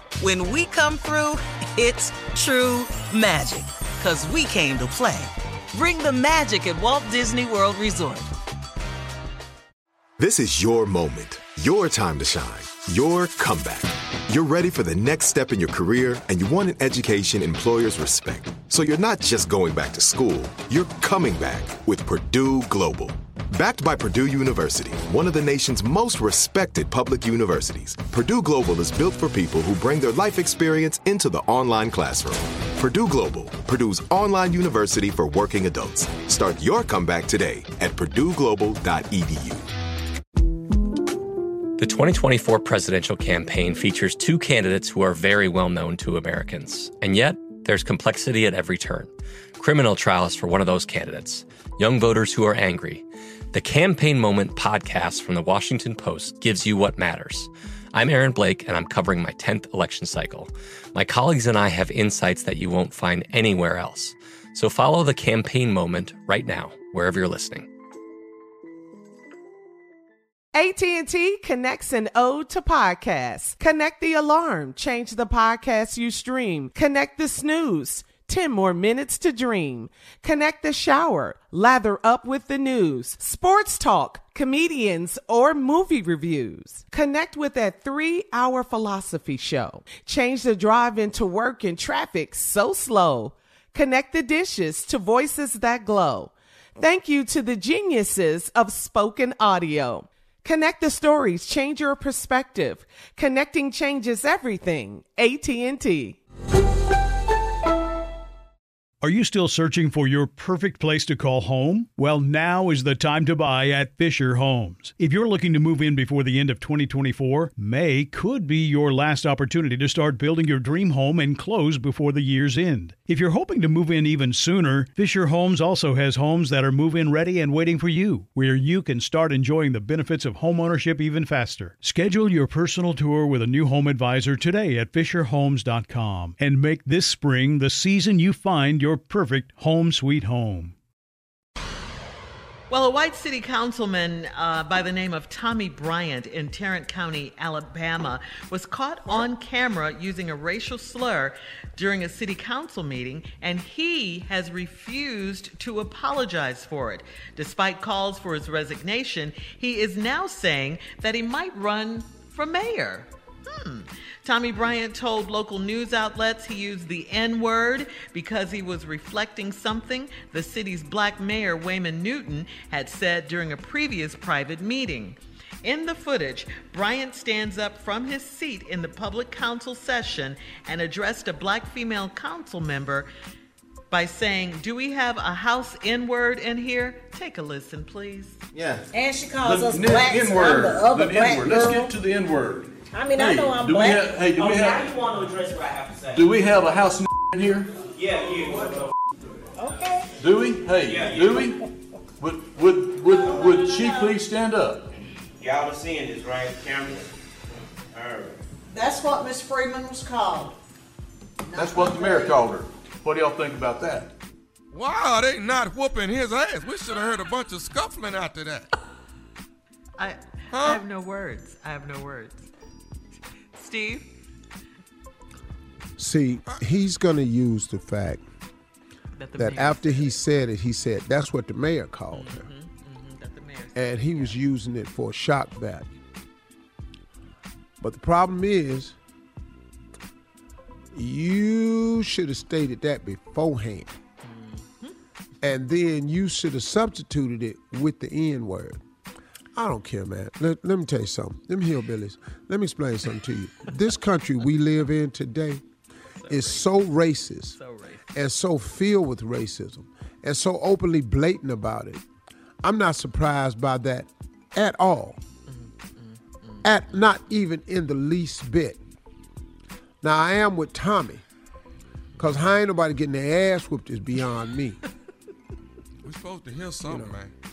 When we come through, it's true magic. Cause we came to play. Bring the magic at Walt Disney World Resort. This is your moment, your time to shine, your comeback. You're ready for the next step in your career and you want an education employers respect. So you're not just going back to school, you're coming back with Purdue Global. Backed by Purdue University, one of the nation's most respected public universities, Purdue Global is built for people who bring their life experience into the online classroom. Purdue Global, Purdue's online university for working adults. Start your comeback today at purdueglobal.edu. The 2024 presidential campaign features two candidates who are very well known to Americans. And yet, there's complexity at every turn. Criminal trials for one of those candidates, young voters who are angry. The Campaign Moment podcast from the Washington Post gives you what matters. I'm Aaron Blake, and I'm covering my 10th election cycle. My colleagues and I have insights that you won't find anywhere else. So follow the Campaign Moment right now, wherever you're listening. AT&T connects an ode to podcasts. Connect the alarm, change the podcast you stream. Connect the snooze, 10 more minutes to dream. Connect the shower, lather up with the news, sports talk, comedians, or movie reviews. Connect with that three-hour philosophy show. Change the drive into work in traffic so slow. Connect the dishes to voices that glow. Thank you to the geniuses of spoken audio. Connect the stories, change your perspective. Connecting changes everything. AT&T. Are you still searching for your perfect place to call home? Well, now is the time to buy at Fisher Homes. If you're looking to move in before the end of 2024, May could be your last opportunity to start building your dream home and close before the year's end. If you're hoping to move in even sooner, Fisher Homes also has homes that are move in ready and waiting for you, where you can start enjoying the benefits of homeownership even faster. Schedule your personal tour with a new home advisor today at FisherHomes.com and make this spring the season you find your perfect home sweet home. Well, a white city councilman uh, by the name of Tommy Bryant in Tarrant County, Alabama, was caught on camera using a racial slur during a city council meeting, and he has refused to apologize for it. Despite calls for his resignation, he is now saying that he might run for mayor. Hmm. Tommy Bryant told local news outlets he used the N word because he was reflecting something the city's black mayor, Wayman Newton, had said during a previous private meeting. In the footage, Bryant stands up from his seat in the public council session and addressed a black female council member by saying, Do we have a house N word in here? Take a listen, please. Yeah. And she calls The us N- blacks. I'm N-word. the other The black N-word. Let's girl. get to the N word. I mean, I know I'm do black. We have, hey, do Oh, we now have you want to address what I have to say. do we have a house in here? Yeah, you. yeah. Okay. Do we? Hey, Yeah, yeah. do we? Would would would would she please stand up? Y'all are seeing this, right? Camera. All right. That's what Miss Freeman was called. That's what the mayor called her. What do y'all think about that? Wow, they not whooping his ass. We should have heard a bunch of scuffling after that. I, huh? I have no words. I have no words. Steve? See, he's going to use the fact That the that after he said it, he said that's what the mayor called mm-hmm, mm-hmm, her. And he was using it for shock value. But the problem is, you should have stated that beforehand. Mm-hmm. And then you should have substituted it with the N word. I don't care, man. Let, let me tell you something. Them hillbillies. Let me explain something to you. This country we live in today is so racist, and so filled with racism and so openly blatant about it. I'm not surprised by that at all. At not even in the least bit. Now I am with Tommy, cause how ain't nobody getting their ass whooped is beyond me. We're supposed to hear something, man.